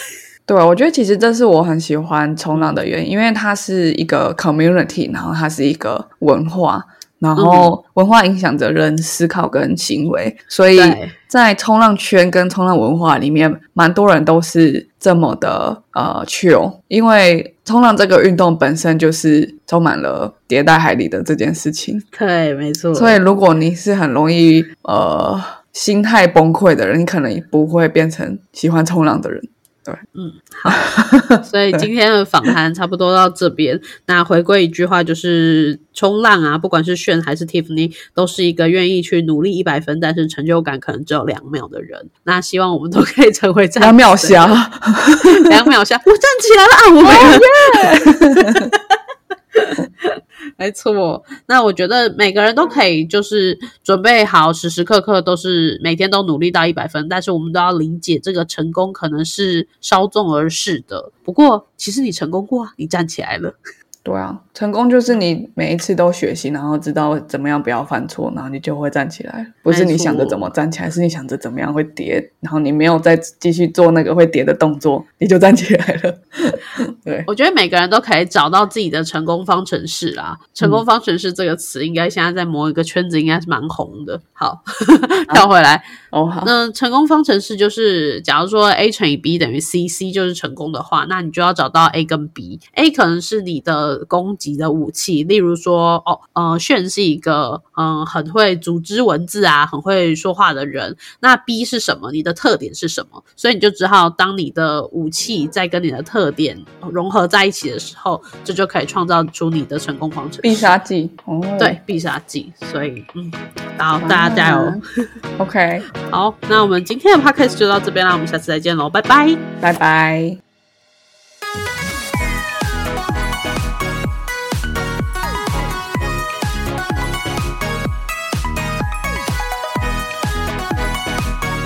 对，我觉得其实这是我很喜欢冲浪的原因，因为它是一个 community，然后它是一个文化，然嗯后文化影响着人思考跟行为，所以对在冲浪圈跟冲浪文化里面，蛮多人都是这么的呃 chill，因为冲浪这个运动本身就是充满了跌在海里的这件事情，对，没错，所以如果你是很容易呃心态崩溃的人，你可能也不会变成喜欢冲浪的 人。 所以今天的访谈差不多到这边。那回归一句话，就是冲浪啊，不管是炫还是 Tiffany，都是一个愿意去努力一百分，但是成就感可能只有两秒的人。那希望我们都可以成为这样两子的秒侠。 两秒下，我站起来了啊！我没了。 没错，那我觉得每个人都可以，就是准备好，时时刻刻都是每天都努力到一百分，但是我们都要理解，这个成功可能是稍纵而逝的。不过，其实你成功过啊，你站起来了。对啊，成功就是你每一次都学习，然后知道怎么样不要犯错，然后你就会站起来。不是你想着怎么站起来，是你想着怎么样会跌，然后你没有再继续做那个会跌的动作，你就站起来了。 对，我觉得每个人都可以找到自己的成功方程式啦。成功方程式这个词，应该现在在某一个圈子应该是蛮红的。好， 跳回来，哦好，那成功方程式就是，假如说 a 乘以 b 等于 c，c 就是成功的话，那你就要找到 a 跟 b。a 可能是你的攻击的武器，例如说，哦，呃，炫是一个嗯、呃很会组织文字啊，很会说话的人。那 B 是什么？你的特点是什么？所以你就只好当你的武器在跟你的特点呃融合在一起的时候，这就可以创造出你的成功方程式。必杀技哦，对必杀技，所以嗯，好，大家加油。 ，OK，好，那我们今天的 podcast 就到这边啦，我们下次再见喽，拜拜。拜拜。